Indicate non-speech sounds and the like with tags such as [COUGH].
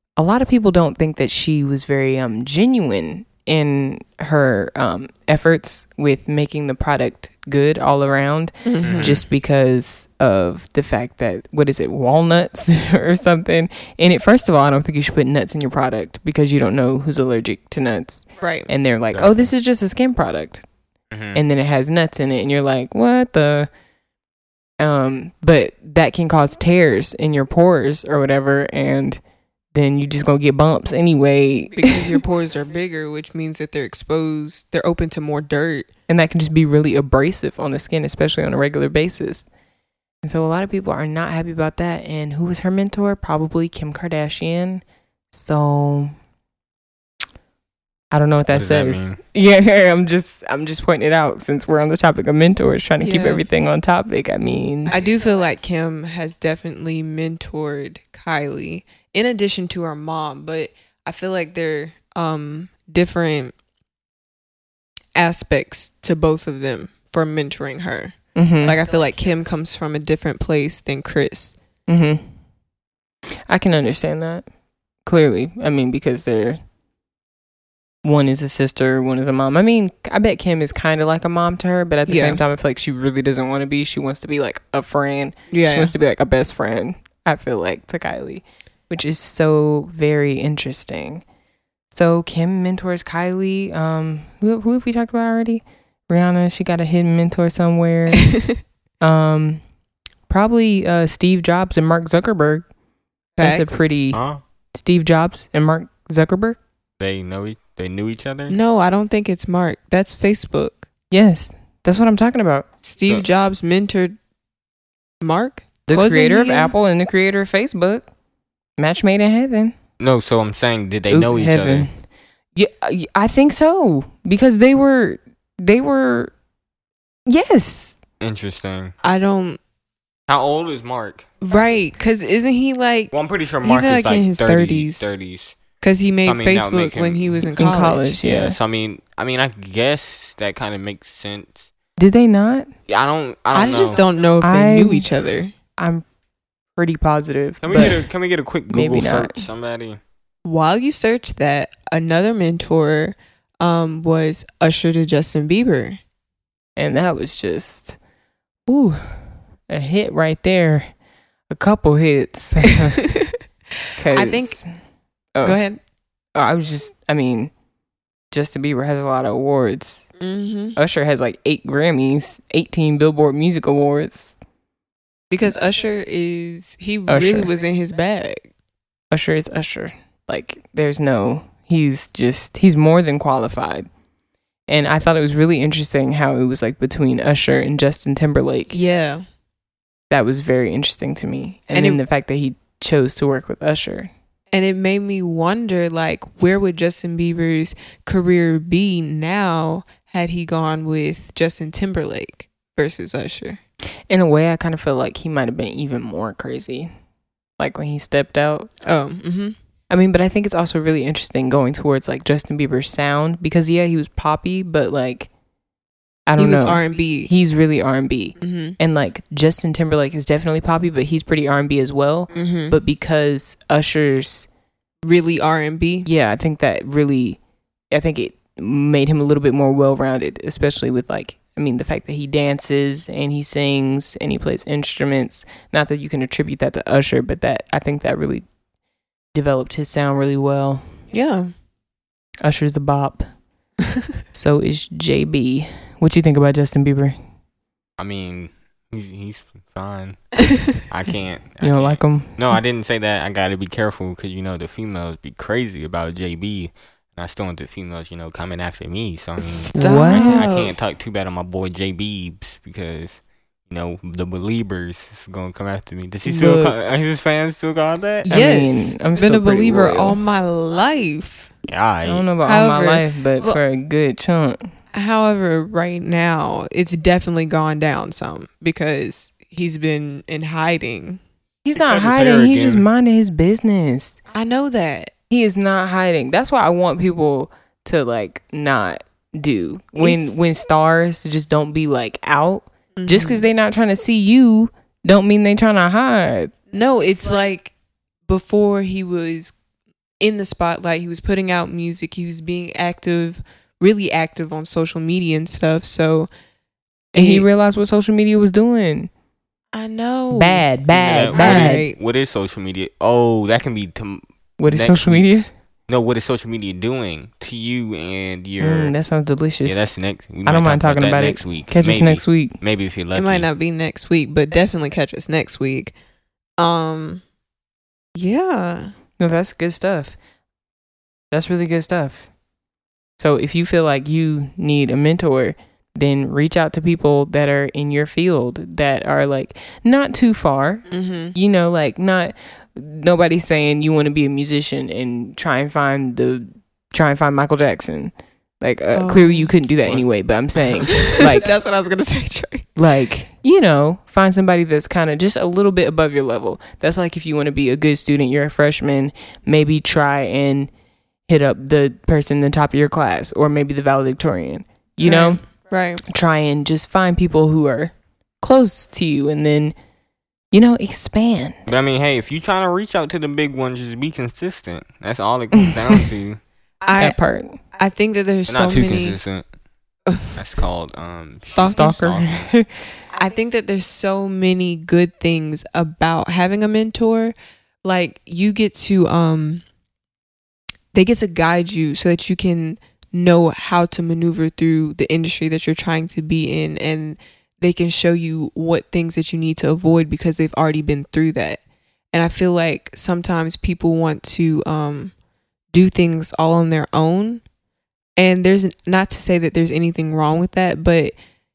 a lot of people don't think that she was very um genuine in her um efforts with making the product good all around Mhm. just because of the fact that what is it walnuts [LAUGHS] or something in it first of all i don't think you should put nuts in your product because you don't know who's allergic to nuts Right. and they're like oh this is just a skin product Mm-hmm. Mhm. and then it has nuts in it and you're like what the um but that can cause tears in your pores or whatever and then you just gonna get bumps anyway because your pores are bigger, which means that they're exposed, they're open to more dirt. and that can just be really abrasive on the skin, especially on a regular basis. And so a lot of people are not happy about that. And who was her mentor? Probably Kim Kardashian. So I don't know what that What does that says. [LAUGHS] yeah, I'm just I'm just pointing it out since we're on the topic of mentors, trying to keep Yeah. everything on topic. I mean, I do feel like Kim has definitely mentored Kylie in addition to her mom, but I feel like they're um different aspects to both of them for mentoring her. mhm. Like I feel like Kim comes from a different place than Chris. Mm-hmm. I can understand that clearly. I mean, because they're one is a sister, one is a mom. I mean, I bet Kim is kind of like a mom to her, but at the Yeah. same time, I feel like she really doesn't want to be. She wants to be like a friend. Yeah. [LAUGHS] She wants to be like a best friend. I feel like to Kylie, which is so very interesting. So Kim mentors Kylie. Um, who who have we talked about already? Rihanna. She got a hidden mentor somewhere um probably uh Steve Jobs and Mark Zuckerberg. That's a Facts. pretty Huh? Steve Jobs and Mark Zuckerberg. They know e- they knew each other. No, I don't think it's Mark. That's Facebook. Yes. That's what I'm talking about. Steve Uh, Jobs mentored Mark? The Wasn't creator of he in- Apple and the creator of Facebook. Match made in heaven. No, so I'm saying did they Oop, know each heaven. Yeah, I- I think so because they were they were yes. other? Interesting. I don't How old is Mark? Right, because isn't he like Well, I'm pretty sure He's, Mark like, is like in his 30, 30s. 30s. Because he made I mean, that would Facebook make when him- he was in in college. college. Yeah. So I mean, I mean, I guess that kind of makes sense. Did they not? Yeah, I don't. I I, don't know. just don't know if they I- knew each other. I'm pretty positive. Can we but- get a Can we get a quick Google maybe not. search? Somebody. While you search that, another mentor um, was Usher to Justin [LAUGHS] Bieber. [LAUGHS] and that was just ooh a hit right there a couple hits [LAUGHS] I think- 'Cause- oh, Go ahead. oh, i was just i mean justin bieber has a lot of awards hmm usher has like eight grammys 18 billboard music awards Because Usher is, he Usher. really was in his bag. usher is usher like there's no he's just he's more than qualified and i thought it was really interesting how it was like between usher and justin timberlake Yeah. that was very interesting to me. And, And then it- the fact that he chose to work with Usher. And it made me wonder, like, where would Justin Bieber's career be now had he gone with Justin Timberlake versus Usher? In a way, I kind of feel like he might have been even more crazy, like when he stepped out. Oh, mm-hmm. I mean, but I think it's also really interesting going towards like Justin Bieber's sound because yeah, he was poppy, but like I he don't was know, R and B. he's really R and B, Mm-hmm. and like Justin Timberlake is definitely poppy, but he's pretty R and B as well. Mm-hmm. But because Usher's really R and B. yeah, I think that really, I think it made him a little bit more well rounded, especially with like, I mean, the fact that he dances and he sings and he plays instruments. Not that you can attribute that to Usher, but that I think that really developed his sound really well. [LAUGHS] Yeah. Usher's the bop. so is JB. What you think about Justin Bieber? I mean, he's, he's fine. I can't. I You don't can't. like him? No, I didn't say that. I got to be careful because you know the females be crazy about JB, and I still want the females, you know, coming after me. So I mean, I, What? can't- I Stop. can't talk too bad on my boy JBs because. You know the believers is gonna come after me. Does he still? Look. Call, are his fans still call that? I yes, mean, I'm been a still pretty believer loyal. all my life. Yeah, I, I don't know about all my However- life, but Well- for a good chunk. However, right now it's definitely gone down some because he's been in hiding. He's He cut not his hair hiding. He's just again. minding his business. I know that. He is not hiding. That's why I want people to like not do when It's- Mm-hmm. when stars just don't be like out just because they not trying to see you don't mean they trying to hide. No, it's like before he was in the spotlight, he was putting out music, he was being active, really active on social media and stuff. So And he it- realized what social media was doing. I know. Bad, Yeah, bad, what is- bad. Right. what is social media? Oh, that can be. tom What is next social media? week's- No, what is social media doing to you and your? Mm, that sounds delicious. yeah, that's next. We I don't might mind talk talking about that it. next week. Catch maybe, us next week. Maybe if you're lucky. It might not be next week, but definitely catch us next week. Um yeah. No, that's good stuff. That's really good stuff. So if you feel like you need a mentor, then reach out to people that are in your field that are like not too far. Mhm. You know, like not nobody's saying you want to be a musician and try and find the try and find Michael Jackson. Like uh, Oh. clearly you couldn't do that What? anyway, but I'm saying [LAUGHS] like That's what I was going to say, Trey. like you know find somebody that's kind of just a little bit above your level that's like if you want to be a good student you're a freshman maybe try and hit up the person in the top of your class or maybe the valedictorian you know Right. try and just find people who are close to you and then you know expand [LAUGHS] But I mean, hey, if you're trying to reach out to the big one, just be consistent. That's all it comes down [LAUGHS] to. I that part I think that there's so not too many consistent. [LAUGHS] That's called um Stalking? stalker I think that there's so many good things about having a mentor. Like you get to um they get to guide you so that you can know how to maneuver through the industry that you're trying to be in and they can show you what things that you need to avoid because they've already been through that. And I feel like sometimes people want to um do things all on their own. And there's not to say that there's anything wrong with that, but